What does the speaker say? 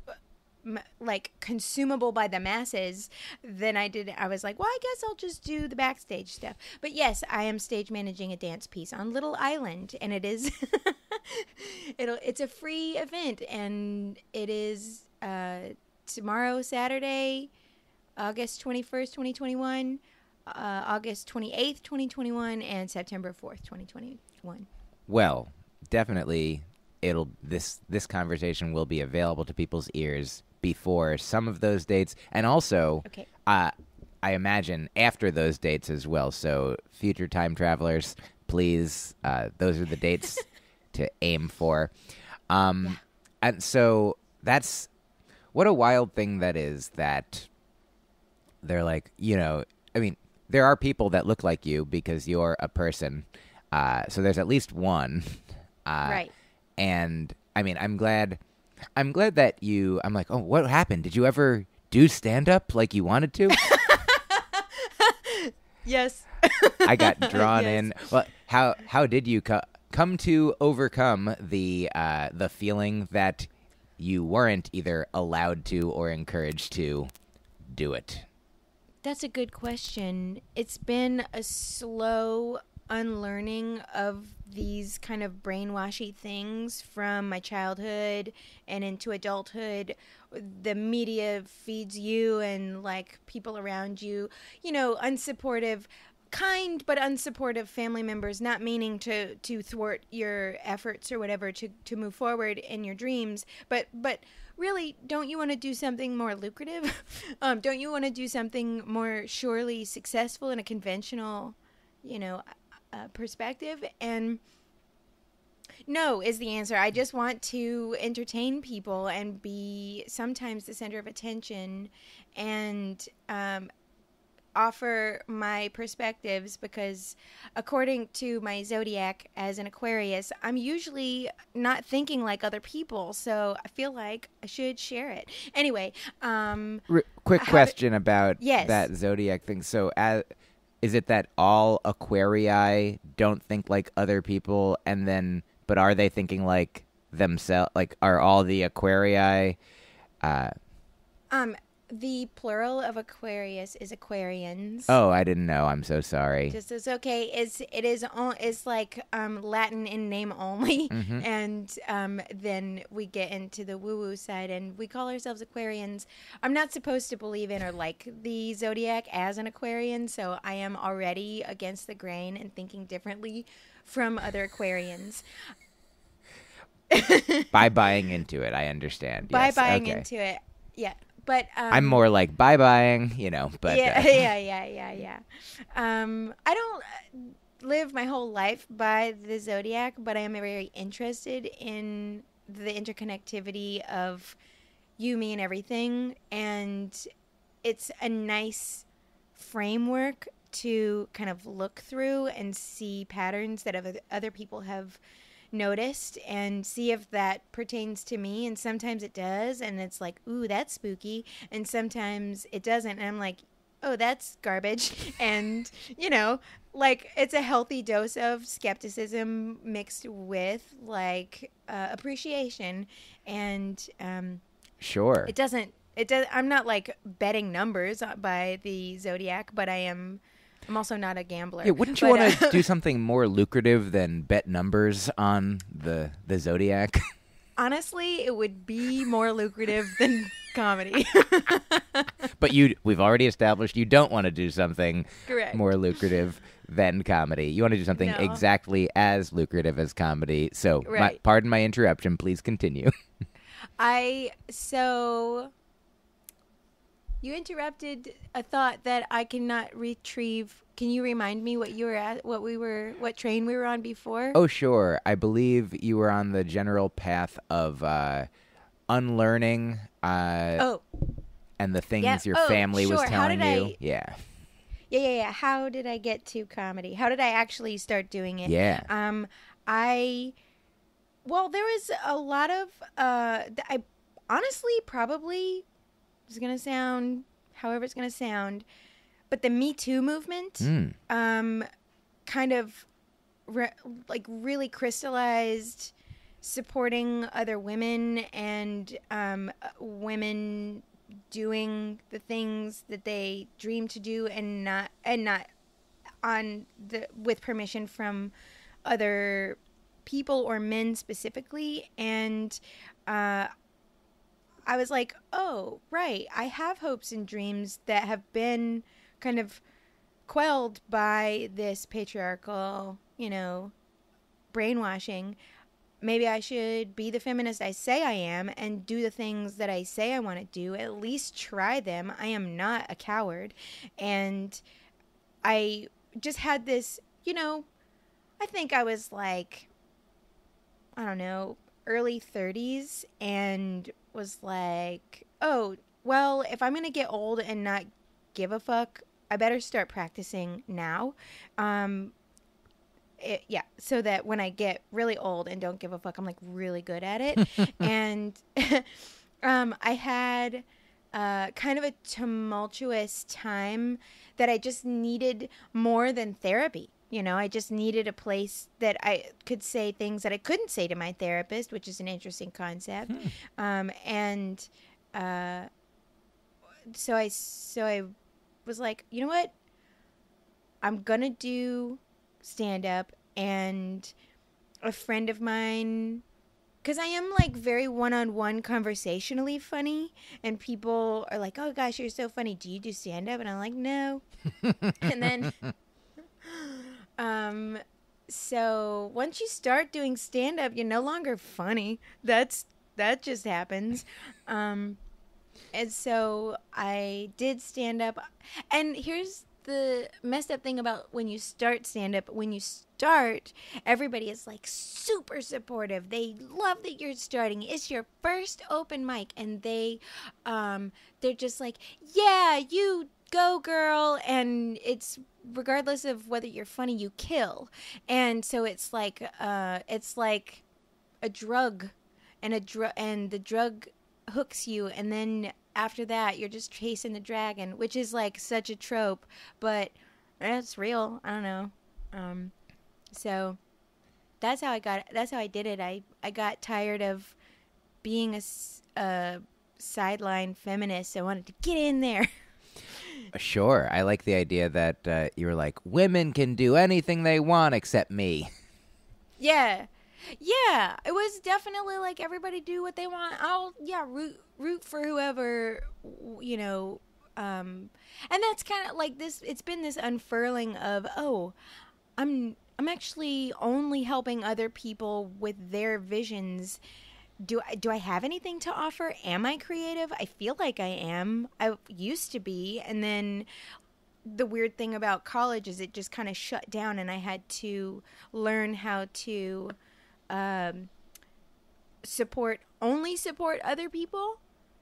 m- like consumable by the masses then i did i was like well i guess i'll just do the backstage stuff but yes i am stage managing a dance piece on little island and it is it'll it's a free event and it is uh tomorrow saturday august 21st 2021 uh, august 28th 2021 and september 4th 2021 Well, definitely it'll this this conversation will be available to people's ears before some of those dates and also Okay. uh I imagine after those dates as well. So future time travelers, please uh those are the dates to aim for. Um and so that's what a wild thing that is that they're like, you know, I mean, there are people that look like you because you're a person. Uh, so there's at least one. Uh, Right. And I mean, I'm glad. I'm glad that you. I'm like, oh, what happened? Did you ever do stand up like you wanted to? Yes. I got drawn Yes. in. Well, how how did you co- come to overcome the uh, the feeling that you weren't either allowed to or encouraged to do it? That's a good question. It's been a slow unlearning of these kind of brainwashy things from my childhood and into adulthood. The media feeds you and like people around you, you know, unsupportive kind but unsupportive family members not meaning to to thwart your efforts or whatever to to move forward in your dreams but but really don't you want to do something more lucrative? Um, don't you want to do something more surely successful in a conventional you know uh, perspective? And no is the answer. I just want to entertain people and be sometimes the center of attention and um, offer my perspectives because according to my zodiac as an aquarius i'm usually not thinking like other people so i feel like i should share it anyway um R- quick question about Yes. that zodiac thing. So, as, is it that all Aquarii don't think like other people, and then, but are they thinking like themselves? Like, are all the Aquarii? Uh, um the plural of aquarius is aquarians oh, I didn't know. I'm so sorry. just as okay it's it is on it's like um latin in name only Mhm. and um then we get into the woo woo side and we call ourselves aquarians i'm not supposed to believe in or like the zodiac as an aquarian so i am already against the grain and thinking differently from other aquarians by buying into it, I understand. by Yes, buying okay. into it yeah but um, I'm more like bye buying, you know, but yeah, uh, yeah, yeah, yeah, yeah. Um, I don't uh, live my whole life by the zodiac, but I am very interested in the interconnectivity of you, me, and everything, and it's a nice framework to kind of look through and see patterns that other other people have noticed and see if that pertains to me and sometimes it does and it's like ooh that's spooky and sometimes it doesn't and i'm like oh that's garbage and you know like it's a healthy dose of skepticism mixed with like uh, appreciation and um sure. it doesn't it does i'm not like betting numbers by the zodiac but i am i'm also not a gambler Yeah, wouldn't you want to uh, do something more lucrative than bet numbers on the the zodiac? honestly it would be more lucrative than comedy but you, we've already established you don't want to do something correct more lucrative than comedy. You want to do something No. exactly as lucrative as comedy. So, my, pardon my interruption. Please continue. I so you interrupted a thought that I cannot retrieve. Can you remind me what you were at? What we were? What train we were on before? oh, sure. I believe you were on the general path of uh, unlearning uh, Oh, and the things Yeah. your Oh, family was sure. How telling you. I- Yeah. yeah, yeah, yeah. How did I get to comedy? How did I actually start doing it? Yeah. Um, I well, there was a lot of uh, I honestly probably is gonna sound however it's gonna sound, but the Me Too movement. Mm. um, kind of re- like really crystallized supporting other women and um, women doing the things that they dream to do and not and not on the with permission from other people or men specifically and uh, I was like, oh, right. I have hopes and dreams that have been kind of quelled by this patriarchal, you know, brainwashing. Maybe I should be the feminist I say I am and do the things that I say I want to do. At least try them. I am not a coward. And I just had this, you know, I think I was like, I don't know, early 30s and was like, oh, well, if I'm going to get old and not give a fuck, I better start practicing now. Um, it, yeah, so that when I get really old and don't give a fuck, I'm like really good at it. and um, I had uh, kind of a tumultuous time that I just needed more than therapy. You know, I just needed a place that I could say things that I couldn't say to my therapist, which is an interesting concept. Um, and uh, so I so I was like, you know what? I'm gonna do stand up, and a friend of mine, because I am like very one on one conversationally funny, and people are like, oh gosh, you're so funny. Do you do stand up? And I'm like, no. and then, um, so once you start doing stand up, you're no longer funny. That's that just happens. Um, and so I did stand up. And here's the messed up thing about when you start stand up when you start everybody is like super supportive they love that you're starting it's your first open mic and they um they're just like yeah you go girl and it's regardless of whether you're funny you kill. And so it's like uh it's like a drug and a drug and the drug hooks you and then after that you're just chasing the dragon which is like such a trope but it's real. I don't know. Um so that's how i got that's how i did it. I i got tired of being a, a sideline feminist. I wanted to get in there Sure. I like the idea that uh, you were like, women can do anything they want except me. Yeah. Yeah, it was definitely like everybody do what they want. I'll yeah, root root for whoever you know um and that's kind of like this it's been this unfurling of oh, I'm I'm actually only helping other people with their visions. Do I do I have anything to offer? Am I creative? I feel like I am. I used to be and then the weird thing about college is it just kind of shut down and I had to learn how to um, support only support other people